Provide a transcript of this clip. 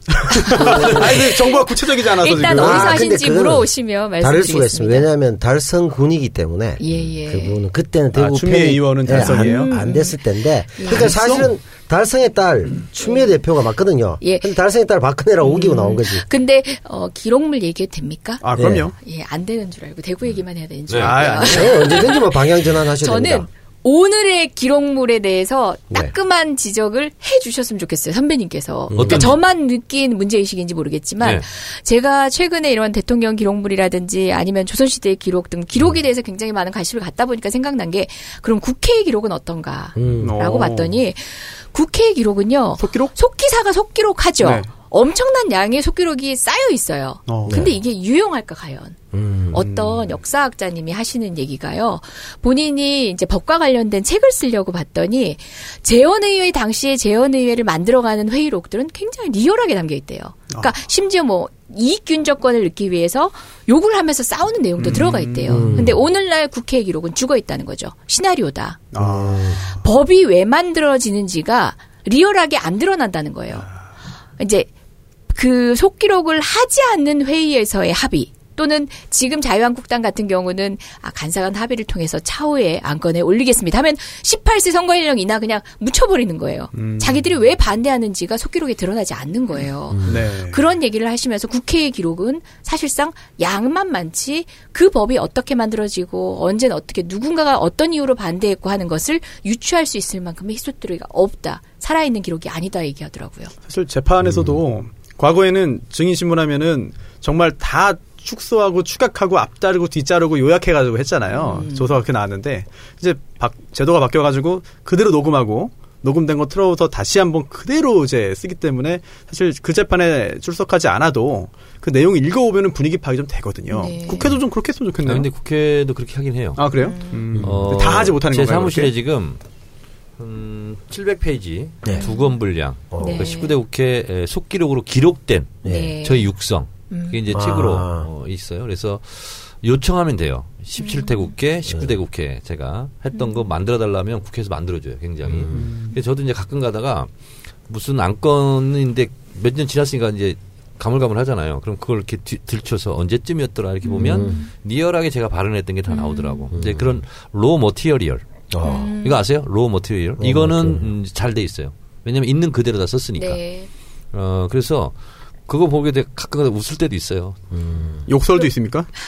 아니, 근데 정보가 구체적이지 않아서 일단 지금. 아, 어디서 근데 하신지 그거는 물어오시면 다를 수가 있습니다. 말씀드리겠습니다. 왜냐하면 달성군이기 때문에 예, 예. 음, 그분은 그때는 대구 아, 추미애 편이- 의원은 예, 안- 달성이에요? 아, 안, 됐을 때인데 음. 그러니까 달성? 사실은 달성의 딸 추미애 대표가 맞거든요. 예. 근데 달성의 딸 박근혜랑 오기고 나온 거지. 근데 어, 기록물 얘기해도 됩니까? 아, 그럼요. 예, 안 되는 줄 알고 음. 대구 얘기만 해야 되는 줄 네. 알고. 아, 아니. 네, 언제든지 뭐 방향 전환하셔야 저는 됩니다. 오늘의 기록물에 대해서 네. 음. 따끔한 지적을 해 주셨으면 좋겠어요, 선배님께서. 그러니까 어떤- 저만 느낀 문제의식인지 모르겠지만, 네. 제가 최근에 이런 대통령 기록물이라든지 아니면 조선시대의 기록 등 음. 기록에 대해서 굉장히 많은 관심을 갖다 보니까 생각난 게, 그럼 국회의 기록은 어떤가? 음. 라고 오. 봤더니, 국회의 기록은요, 속기록? 속기사가 속기록하죠. 네. 엄청난 양의 속기록이 쌓여 있어요. 어. 음. 근데 이게 유용할까 과연? 어떤 역사학자님이 하시는 얘기가요. 본인이 이제 법과 관련된 책을 쓰려고 봤더니 재원의회 당시에 재원의회를 만들어가는 회의록들은 굉장히 리얼하게 담겨 있대요. 그러니까 아. 심지어 뭐 이익균적권을 얻기 위해서 욕을 하면서 싸우는 내용도 들어가 있대요. 음. 근데 오늘날 국회 기록은 죽어 있다는 거죠. 시나리오다. 아, 법이 왜 만들어지는지가 리얼하게 안 드러난다는 거예요. 이제 그 속기록을 하지 않는 회의에서의 합의 또는 지금 자유한국당 같은 경우는 아, 간사간 합의를 통해서 차후에 안건에 올리겠습니다 하면 18세 선거연령이나 그냥 묻혀버리는 거예요. 자기들이 왜 반대하는지가 속기록에 드러나지 않는 거예요. 네. 그런 얘기를 하시면서 국회의 기록은 사실상 양만 많지 그 법이 어떻게 만들어지고 언젠 어떻게 누군가가 어떤 이유로 반대했고 하는 것을 유추할 수 있을 만큼의 히스토리가 없다. 살아있는 기록이 아니다 얘기하더라고요. 사실 재판에서도 음. 과거에는 증인 신문하면은 정말 다 축소하고 추각하고 앞자르고 뒷자르고 요약해가지고 했잖아요. 조서가 그렇게 나왔는데 이제 바- 제도가 바뀌어가지고 그대로 녹음하고 녹음된 거 틀어서 다시 한번 그대로 이제 쓰기 때문에 사실 그 재판에 출석하지 않아도 그 내용 읽어오면은 분위기 파악이 좀 되거든요. 네. 국회도 좀 그렇게 했으면 아, 좋겠네요. 근데 국회도 그렇게 하긴 해요. 어, 아 그래요? 음. 다 하지 못하는 제 건가요? 사무실에 그렇게? 지금 음, 700페이지 네. 두 권 분량 어. 네. 그러니까 19대 국회 에, 속기록으로 기록된 예. 네. 저희 육성 그게 이제 책으로 아. 어, 있어요. 그래서 요청하면 돼요. 17대 국회, 19대 국회 제가 했던 거 만들어 달라면 국회에서 만들어줘요. 굉장히. 그래서 저도 이제 가끔 가다가 무슨 안건인데 몇 년 지났으니까 이제 가물가물하잖아요. 그럼 그걸 이렇게 뒤- 들춰서 언제쯤이었더라 이렇게 보면 리얼하게 제가 발언했던 게 다 나오더라고. 이제 그런 로 머티리얼 음. 어. 이거 아세요? 로우 머티리얼. 로우 머티리얼. 이거는 음, 잘 돼 있어요. 왜냐면 있는 그대로 다 썼으니까. 네. 어, 그래서 그거 보게 돼 가끔 웃을 때도 있어요. 음. 욕설도 있습니까?